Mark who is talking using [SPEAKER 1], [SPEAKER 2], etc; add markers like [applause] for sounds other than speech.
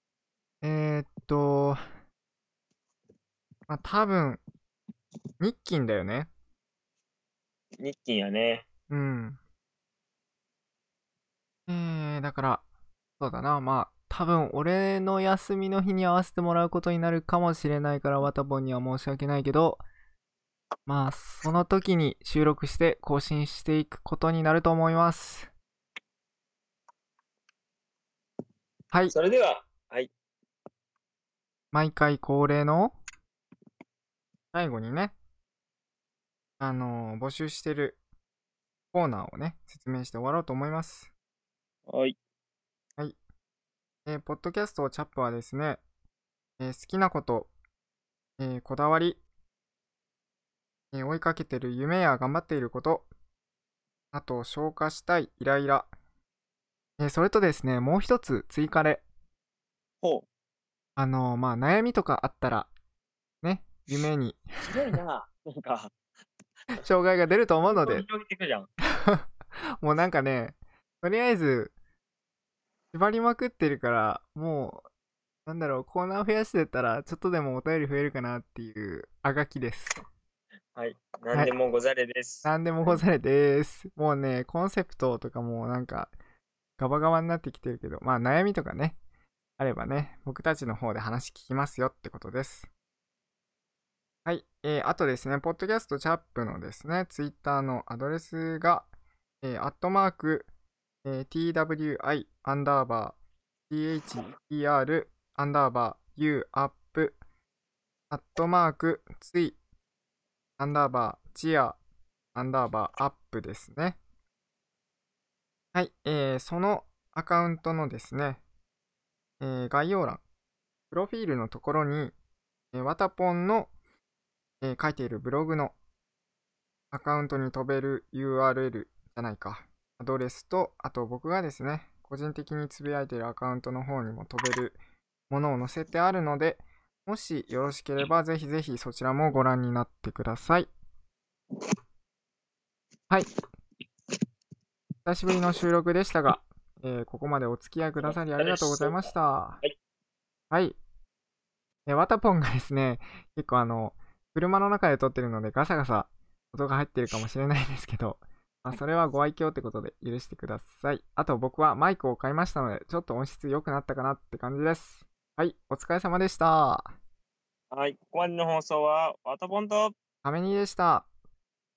[SPEAKER 1] えーっと、まあ、多分、日勤だよね。
[SPEAKER 2] 日勤やね。
[SPEAKER 1] うん。えー、だから、そうだな、まあ、多分俺の休みの日に合わせてもらうことになるかもしれないから、ワタボンには申し訳ないけど、まあ、その時に収録して更新していくことになると思います。はい、
[SPEAKER 2] それでは、
[SPEAKER 1] 毎回恒例の、最後にね、あのー募集してるコーナーをね、説明して終わろうと思います。
[SPEAKER 2] はい。
[SPEAKER 1] えーポッドキャストチャップはですね、えー好きなこと、えーこだわり、えー追いかけてる夢や頑張っていること、あと消化したいイライラ、えーそれとですね、もう一つ追加で、
[SPEAKER 2] ほ
[SPEAKER 1] あのーまあ、悩みとかあったら、ね、夢に
[SPEAKER 2] う。ひどいな。なんか、
[SPEAKER 1] 障害が出ると思うので
[SPEAKER 2] 広、げてくじゃん。
[SPEAKER 1] [laughs] もうなんかね、とりあえず、縛りまくってるから、もう、なんだろう、コーナー増やしてったら、ちょっとでもお便り増えるかなっていう、あがきです。
[SPEAKER 2] はい。なんでもござれです。。
[SPEAKER 1] なんでもござれです。もうね、コンセプトとかもうなんか、ガバガバになってきてるけど、まあ悩みとかね、あればね、僕たちの方で話聞きますよってことです。はい。えー、あとですね、ポッドキャストチャップのですね、ツイッターのアドレスが、えー、アットマーク、えー twi アンダーバー、ther アンダーバー、up、アットマーク、つい、アンダーバー、チア、アンダーバーアップですね。はい、えー、そのアカウントのですね、えー概要欄、プロフィールのところに、えー、ワタポンの、えー書いているブログのアカウントに飛べる URL じゃないか、アドレスと、あと僕がですね、個人的につぶやいているアカウントの方にも飛べるものを載せてあるので、もしよろしければ、ぜひぜひそちらもご覧になってください。久しぶりの収録でしたが、えーここまでお付き合いくださりありがとうございました。はいはい。え、ワタポンがですね、結構あの、車の中で撮ってるのでガサガサ音が入ってるかもしれないですけど、まあ、それはご愛嬌ってことで許してください。あと僕はマイクを買いましたので、ちょっと音質良くなったかなって感じです。はい、お疲れ様でした。
[SPEAKER 2] はい。ここまでの放送は、ワタポンと、
[SPEAKER 1] ためにでした。